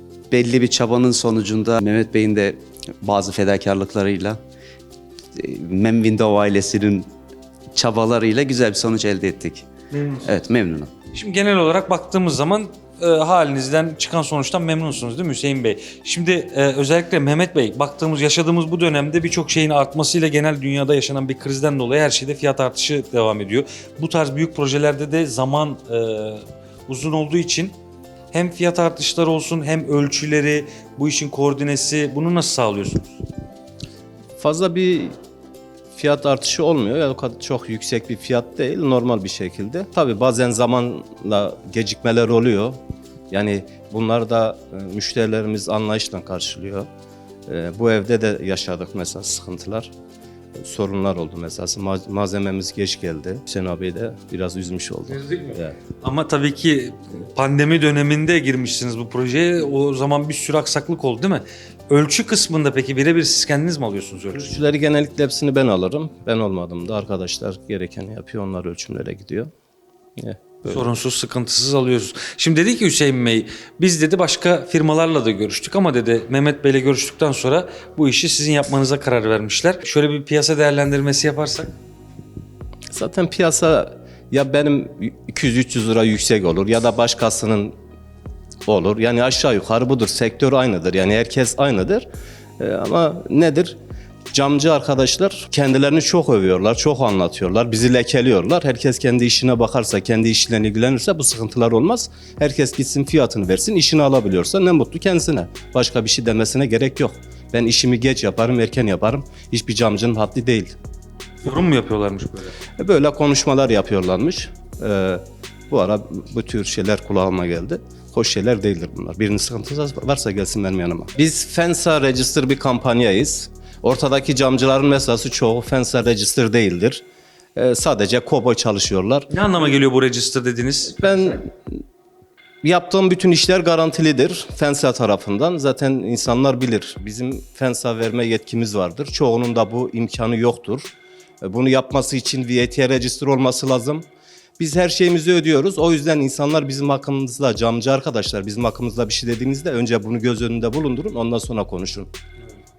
belli bir çabanın sonucunda Mehmet Bey'in de bazı fedakarlıklarıyla e, Mem Window ailesinin çabalarıyla güzel bir sonuç elde ettik. Evet memnunum. Şimdi genel olarak baktığımız zaman e, halinizden çıkan sonuçtan memnunsunuz değil mi Hüseyin Bey? Şimdi e, özellikle Mehmet Bey baktığımız yaşadığımız bu dönemde birçok şeyin artmasıyla genel dünyada yaşanan bir krizden dolayı her şeyde fiyat artışı devam ediyor. Bu tarz büyük projelerde de zaman e, uzun olduğu için hem fiyat artışları olsun hem ölçüleri, bu işin koordinesi bunu nasıl sağlıyorsunuz? Fazla bir fiyat artışı olmuyor. Yani o kadar çok yüksek bir fiyat değil, normal bir şekilde. Tabii bazen zamanla gecikmeler oluyor. Yani bunlar da e, müşterilerimiz anlayışla karşılıyor. E, bu evde de yaşadık mesela sıkıntılar. Sorunlar oldu mesela. Ma- Malzememiz geç geldi. Hüseyin abi de biraz üzmüş oldu. Evet. Ama tabii ki pandemi döneminde girmişsiniz bu projeye. O zaman bir sürü aksaklık oldu değil mi? Ölçü kısmında peki birebir siz kendiniz mi alıyorsunuz ölçü? Ölçüleri genellikle hepsini ben alırım. Ben olmadım da arkadaşlar gerekeni yapıyor. Onlar ölçümlere gidiyor. Yeah, böyle. Sorunsuz, sıkıntısız alıyorsunuz. Şimdi dedi ki Hüseyin Bey, biz dedi başka firmalarla da görüştük ama dedi Mehmet Bey'le görüştükten sonra bu işi sizin yapmanıza karar vermişler. Şöyle bir piyasa değerlendirmesi yaparsak. Zaten piyasa ya benim 200-300 lira yüksek olur ya da başkasının olur. Yani aşağı yukarı budur. Sektör aynıdır. Yani herkes aynıdır. Ee, ama nedir? Camcı arkadaşlar kendilerini çok övüyorlar, çok anlatıyorlar, bizi lekeliyorlar. Herkes kendi işine bakarsa, kendi işiyle ilgilenirse bu sıkıntılar olmaz. Herkes gitsin fiyatını versin, işini alabiliyorsa ne mutlu kendisine. Başka bir şey demesine gerek yok. Ben işimi geç yaparım, erken yaparım. Hiçbir camcının haddi değil. Yorum mu yapıyorlarmış böyle? E, Böyle konuşmalar yapıyorlarmış. Ee, Bu ara bu tür şeyler kulağıma geldi. Hoş şeyler değildir bunlar. Birinin sıkıntısı varsa gelsin benim yanıma. Biz Fensa Register bir kampanyayız. Ortadaki camcıların mesası çoğu Fensa Register değildir. Ee, sadece kobo çalışıyorlar. Ne anlama geliyor bu register dediğiniz? Ben yaptığım bütün işler garantilidir Fensa tarafından. Zaten insanlar bilir. Bizim Fensa verme yetkimiz vardır. Çoğunun da bu imkanı yoktur. E, Bunu yapması için VAT register olması lazım. Biz her şeyimizi ödüyoruz. O yüzden insanlar bizim hakkımızda, camcı arkadaşlar bizim hakkımızda bir şey dediğinizde önce bunu göz önünde bulundurun ondan sonra konuşun.